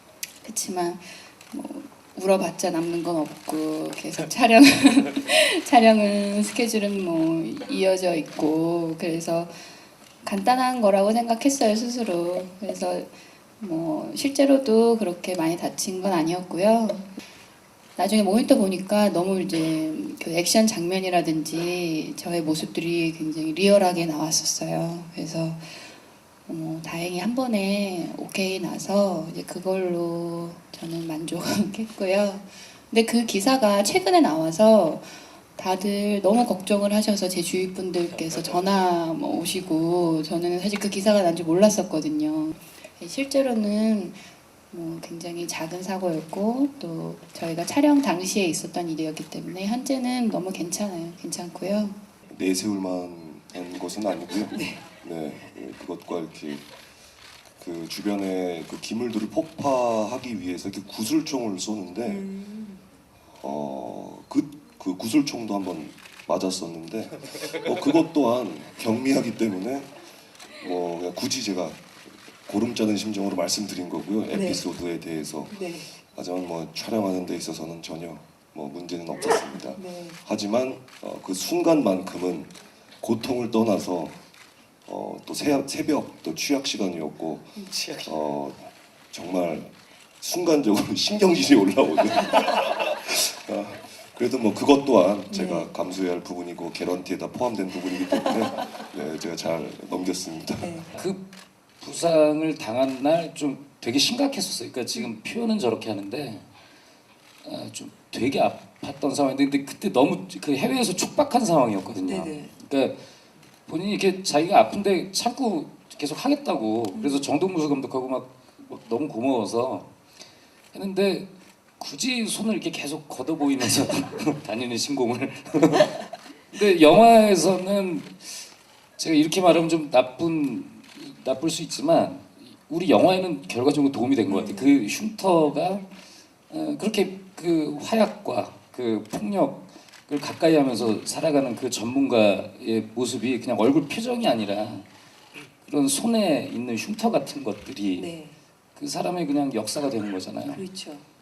그렇지만 뭐 울어봤자 남는 건 없고 계속 촬영 촬영은 스케줄은 뭐 이어져 있고 그래서 간단한 거라고 생각했어요 스스로. 그래서 뭐 실제로도 그렇게 많이 다친 건 아니었고요. 나중에 모니터 보니까 너무 이제 그 액션 장면이라든지 저의 모습들이 굉장히 리얼하게 나왔었어요. 그래서 어, 다행히 한 번에 오케이 나서 이제 그걸로 저는 만족했고요. 근데 그 기사가 최근에 나와서 다들 너무 걱정을 하셔서 제 주위 분들께서 전화 뭐 오시고 저는 사실 그 기사가 난 줄 몰랐었거든요. 실제로는 뭐 굉장히 작은 사고였고 또 저희가 촬영 당시에 있었던 일이었기 때문에 현재는 너무 괜찮아요. 괜찮고요. 내세울 만한 것은 아니고요. 네. 네, 이렇게 그 주변에 그 기물들을 폭파하기 위해서 이렇게 구슬총을 쏘는데 어그 그 구슬총도 한번 맞았었는데 어 그것 또한 경미하기 때문에 뭐 굳이 제가 고름짜는 심정으로 말씀드린 거고요 네. 에피소드에 대해서 네. 하지만 뭐 촬영하는 데 있어서는 전혀 뭐 문제는 없었습니다. 네. 하지만 어, 그 순간만큼은 고통을 떠나서 어, 또 새, 새벽 또 취약 시간이었고 어, 정말 순간적으로 신경질이 올라오는 아, 그래도 뭐 그것 또한 제가 네. 감수해야 할 부분이고 개런티에 다 포함된 부분이기 때문에 네, 제가 잘 넘겼습니다. 네. 그 부상을 당한 날 좀 되게 심각했었어요. 그러니까 지금 표현은 저렇게 하는데 어, 좀 되게 아팠던 상황인데 근데 그때 너무 그 해외에서 촉박한 상황이었거든요. 네네. 그러니까 본인이 이렇게 자기가 아픈데 참고 계속 하겠다고 그래서 정동무서 감독하고 막, 막 너무 고마워서 했는데 굳이 손을 이렇게 계속 걷어 보이면서 다니는 신공을 근데 영화에서는 제가 이렇게 말하면 좀 나쁜 나쁠 수 있지만 우리 영화에는 결과적으로 도움이 된 것 같아요. 그 흉터가 어, 그렇게 그 화약과 그 폭력 을 가까이 하면서 살아가는 그 전문가의 모습이 그냥 얼굴 표정이 아니라 그런 손에 있는 흉터 같은 것들이 네. 그 사람의 그냥 역사가 되는 거잖아요. 그렇죠.